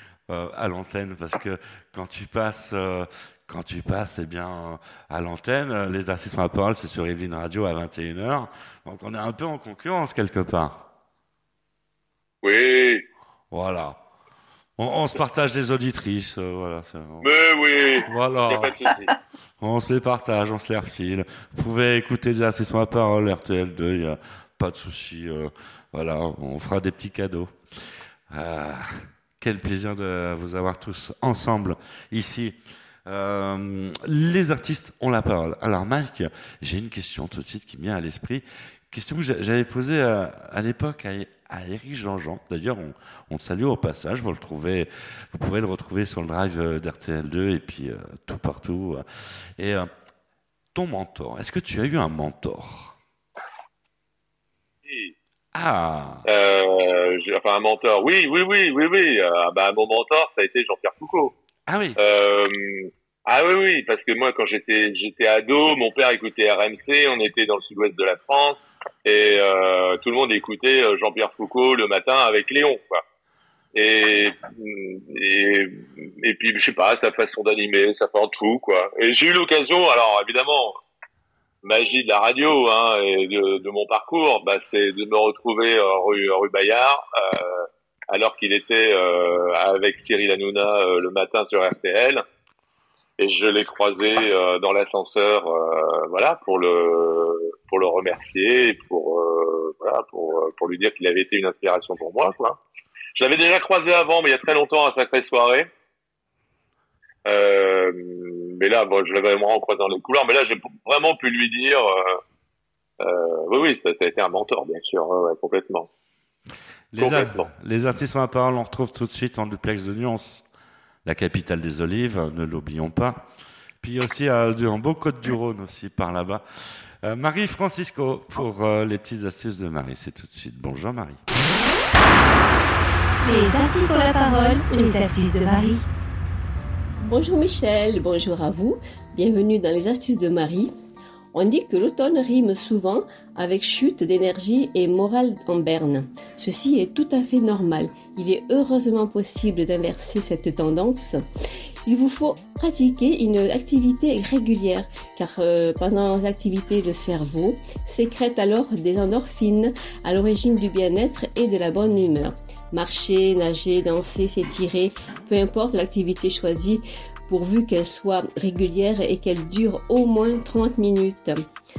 euh, à l'antenne, parce que quand tu passes, euh, quand tu passes, eh bien, euh, à l'antenne, les artistes ont la parole, c'est sur Evelyn Radio à 21h. Donc on est un peu en concurrence, quelque part. Oui, Voilà. On, on se partage des auditrices, euh, voilà. c'est- mais oui, Voilà. pas de. On se les partage, on se les refile. Vous pouvez écouter déjà, c'est sur la parole, RTL2, il n'y a pas de souci. euh, voilà, on fera des petits cadeaux. Ah, quel plaisir de vous avoir tous ensemble ici. Euh, les artistes ont la parole. Alors Mike, j'ai une question tout de suite qui me vient à l'esprit. Question que j'a- j'avais posée à, à l'époque à, à Eric Jean-Jean. D'ailleurs, on, on te salue au passage. Vous le trouvez, vous pouvez le retrouver sur le drive euh, d'RTL2 et puis euh, tout partout. Et euh, ton mentor, est-ce que tu as eu un mentor? Ah, Euh, j'ai- enfin, un mentor. Oui, oui, oui, oui, oui. Euh, bah, mon mentor, ça a été Jean-Pierre Foucault. ah oui. Ah oui, oui, parce que moi, quand j'étais j'étais ado, mon père écoutait RMC, on était dans le sud-ouest de la France, et euh, tout le monde écoutait euh, Jean-Pierre Foucault le matin avec Léon, quoi. Et, et, et puis, je sais pas, sa façon d'animer, sa façon tout, quoi. Et j'ai eu l'occasion, alors évidemment, magie de la radio hein, et de, de mon parcours, bah, c'est de me retrouver euh, rue, rue Bayard, euh, alors qu'il était euh, avec Cyril Hanouna euh, le matin sur RTL. Et je l'ai croisé euh, dans l'ascenseur, euh, voilà, pour le pour le remercier, pour euh, voilà, pour pour lui dire qu'il avait été une inspiration pour moi, quoi. Je l'avais déjà croisé avant, mais il y a très longtemps à Sacrée Soirée. Mais là, bon, je l'avais vraiment croisé dans les couloirs, mais là, j'ai vraiment pu lui dire, oui, oui, ça, ça a été un mentor, bien sûr, ouais, complètement. Les, Complètement. les artistes la parole, on retrouve tout de suite en duplex de Nuance, la capitale des olives, ne l'oublions pas. Puis aussi à, du- en beau Côte du Rhône aussi par là-bas. Euh, Marie Francisco pour euh, les petites astuces de Marie. C'est tout de suite. Bonjour Marie. Les artistes ont la parole, les astuces de Marie. Bonjour Michel, bonjour à vous. Bienvenue dans les astuces de Marie. On dit que l'automne rime souvent avec chute d'énergie et morale en berne. Ceci est tout à fait normal. Il est heureusement possible d'inverser cette tendance. Il vous faut pratiquer une activité régulière car euh, pendant les activités le cerveau sécrète alors des endorphines à l'origine du bien-être et de la bonne humeur. Marcher, nager, danser, s'étirer, peu importe l'activité choisie, pourvu qu'elle soit régulière et qu'elle dure au moins 30 minutes.